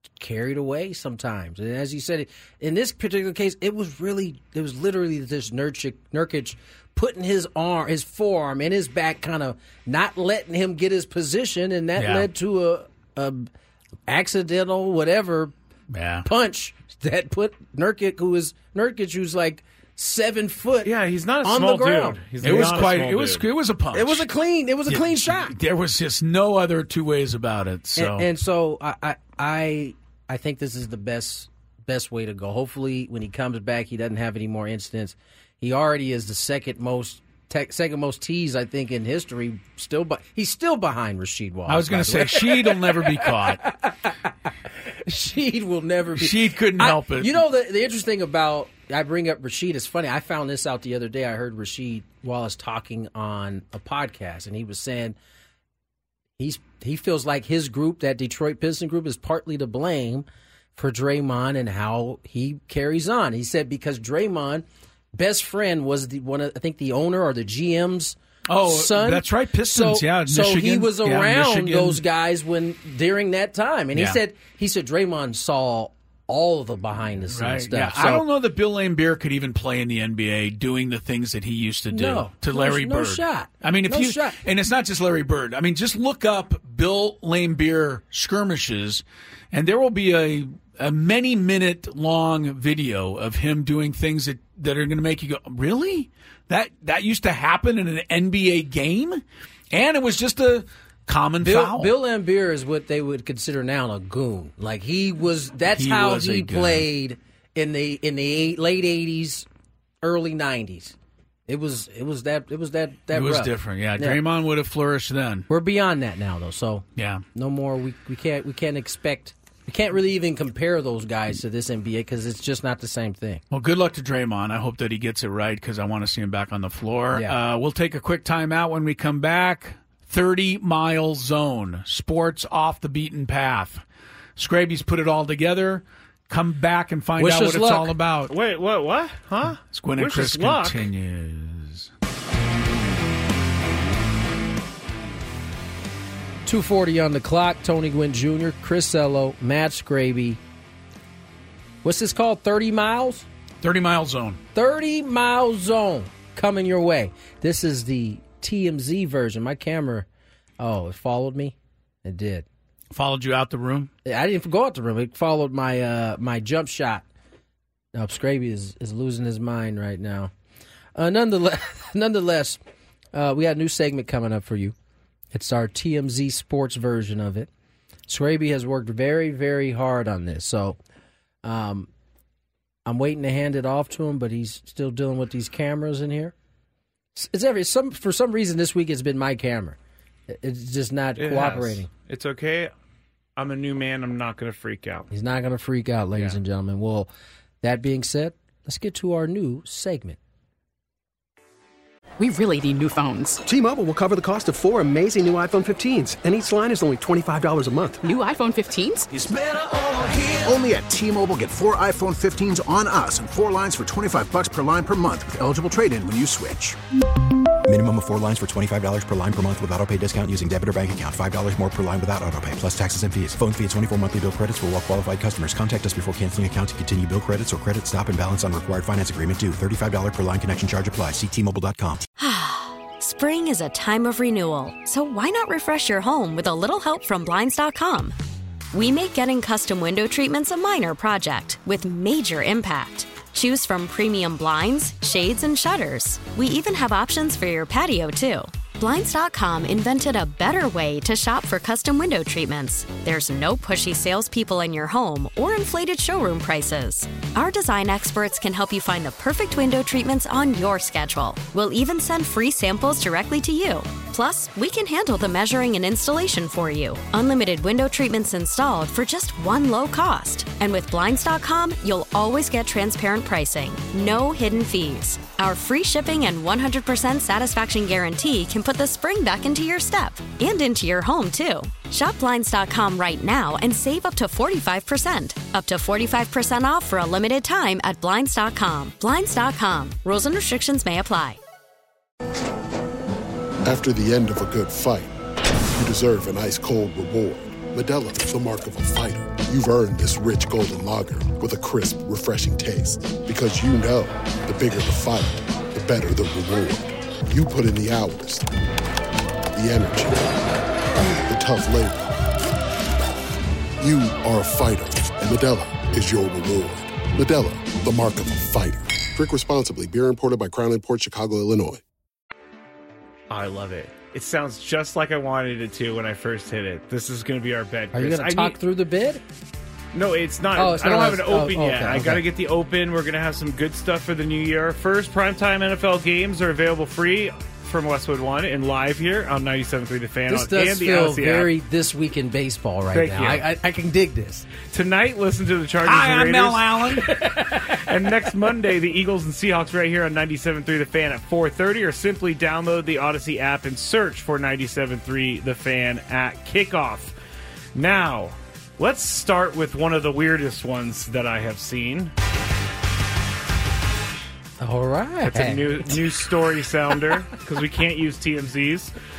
carried away sometimes. And as you said, in this particular case, it was really, it was literally this Nurkic, Nurkic putting his arm, his forearm in his back, kind of not letting him get his position, and that Yeah. led to a, a accidental whatever yeah. punch that put Nurkic, who is Nurkic, who's like seven foot. Yeah, he's not a on small the ground. dude. He's It was not a quite. small It was. dude. It was a punch. It was a clean. It was a Yeah, clean shot. There was just no other two ways about it. So, and, and so I, I I I think this is the best best way to go. Hopefully, when he comes back, he doesn't have any more incidents. He already is the second most tech, second most teased I think in history. Still, but he's still behind Rasheed Wallace. I was going to by the say, way. she'll never be caught. Sheed will never be. Sheed couldn't I- help it. You know the the interesting about I bring up Rashid. It's funny. I found this out the other day. I heard Rashid Wallace talking on a podcast, and he was saying he's he feels like his group, that Detroit Piston group, is partly to blame for Draymond and how he carries on. He said because Draymond, best friend, was the one. Of, I think the owner or the GM's. Oh, son. that's right, Pistons, So, yeah, so he Michigan, was yeah, around Michigan. those guys when during that time, and he Yeah. said he said Draymond saw all of the behind the scenes Right. stuff. Yeah. So- I don't know that Bill Laimbeer could even play in the NBA doing the things that he used to do No. to No- Larry no Bird. shot. I mean, if No you shot. and it's not just Larry Bird. I mean, just look up Bill Laimbeer skirmishes, and there will be a a many minute long video of him doing things that that are going to make you go, really? That that used to happen in an NBA game, and it was just a common Bill, foul. Bill Lambier is what they would consider now a goon. Like he was. That's He how was a he goon. played in the in the eight, late eighties, early nineties. It was it was that it was that that it was rough. different. Yeah, Draymond would have flourished then. We're beyond that now, though. So Yeah. no more. We we can't we can't expect. We can't really even compare those guys to this NBA because it's just not the same thing. Well, good luck to Draymond. I hope that he gets it right because I want to see him back on the floor. Yeah. Uh, we'll take a quick timeout when we come back. 30 mile zone, sports off the beaten path. Scraby's put it all together. Come back and find Wish out what us it's luck. all about. Wait, what? What? Huh? It's Gwen and Wish Chris us luck. continues. 240 on the clock. Tony Gwynn Jr., Chris Ello, Matt Scraby. What's this called? 30 miles? 30 mile zone. 30 mile zone coming your way. This is the TMZ version. My camera, oh, it followed me? It did. Followed you out the room? I didn't go out the room. It followed my uh, my jump shot. Now, Scraby is, is losing his mind right now. Uh, nonetheless, nonetheless uh, we got a new segment coming up for you. It's our TMZ sports version of it. Scraby has worked very, very hard on this. So um, I'm waiting to hand it off to him, but he's still dealing with these cameras in here. It's, it's every some for some reason this week it's been my camera. It- It's just not It has. cooperating. It's okay. I'm a new man. I'm not going to freak out. He's not going to freak out, ladies and gentlemen. Well, that being said, let's get to our new segment. We really need new phones. T-Mobile will cover the cost of four amazing new iPhone 15s, and each line is only $25 a month. New iPhone 15s? Only at T-Mobile, get four iPhone 15s on us and four lines for 25 bucks per line per month with eligible trade-in when you switch. Minimum of four lines for $25 per line per month with auto pay discount using debit or bank account. $5 more per line without auto pay, plus taxes and fees. Phone fee at 24 monthly bill credits for all qualified customers. Contact us before canceling account to continue bill credits or credit stop and balance on required finance agreement due. $35 per line connection charge applies. Ctmobile.com. Spring is a time of renewal, so why not refresh your home with a little help from Blinds.com? We make getting custom window treatments a minor project with major impact. Choose from premium blinds, shades, and shutters. We even have options for your patio, too. Blinds.com invented a better way to shop for custom window treatments. There's no pushy salespeople in your home or inflated showroom prices. Our design experts can help you find the perfect window treatments on your schedule. We'll even send free samples directly to you. Plus, we can handle the measuring and installation for you. Unlimited window treatments installed for just one low cost. And with Blinds.com, you'll always get transparent pricing, no hidden fees. Our free shipping and 100% satisfaction guarantee can put the spring back into your step and into your home, too. Shop Blinds.com right now and save up to 45%. Up to 45% off for a limited time at Blinds.com. Blinds.com. Rules and restrictions may apply. After the end of a good fight, you deserve an ice cold reward. Medella is the mark of a fighter. You've earned this rich golden lager with a crisp, refreshing taste. Because you know the bigger the fight, the better the reward. You put in the hours, the energy, the tough labor. You are a fighter, and Medella is your reward. Medella, the mark of a fighter. Drink responsibly, beer imported by Crown Port Chicago, Illinois. I love it. It sounds just like I wanted it to when I first hit it. This is going to be our bed. Are Chris. you going I to talk need- through the bid? No, it's not. Oh, it's I don't not have us. an open Oh, okay, yet. I okay. got to get the open. We're going to have some good stuff for the new year. First, primetime NFL games are available free from Westwood One and live here on 97.3 The Fan This on- does and the feel Odyssey app. very this week in baseball right Thank now. you. I, I, I can dig this. Tonight, listen to the Chargers Hi, and I'm Raiders. Mel and next Monday, the Eagles and Seahawks right here on 97.3 The Fan at 4.30 or simply download the Odyssey app and search for 97.3 The Fan at kickoff. Now, let's start with one of the weirdest ones that I have seen. All right. That's a new new story sounder because we can't use TMZs.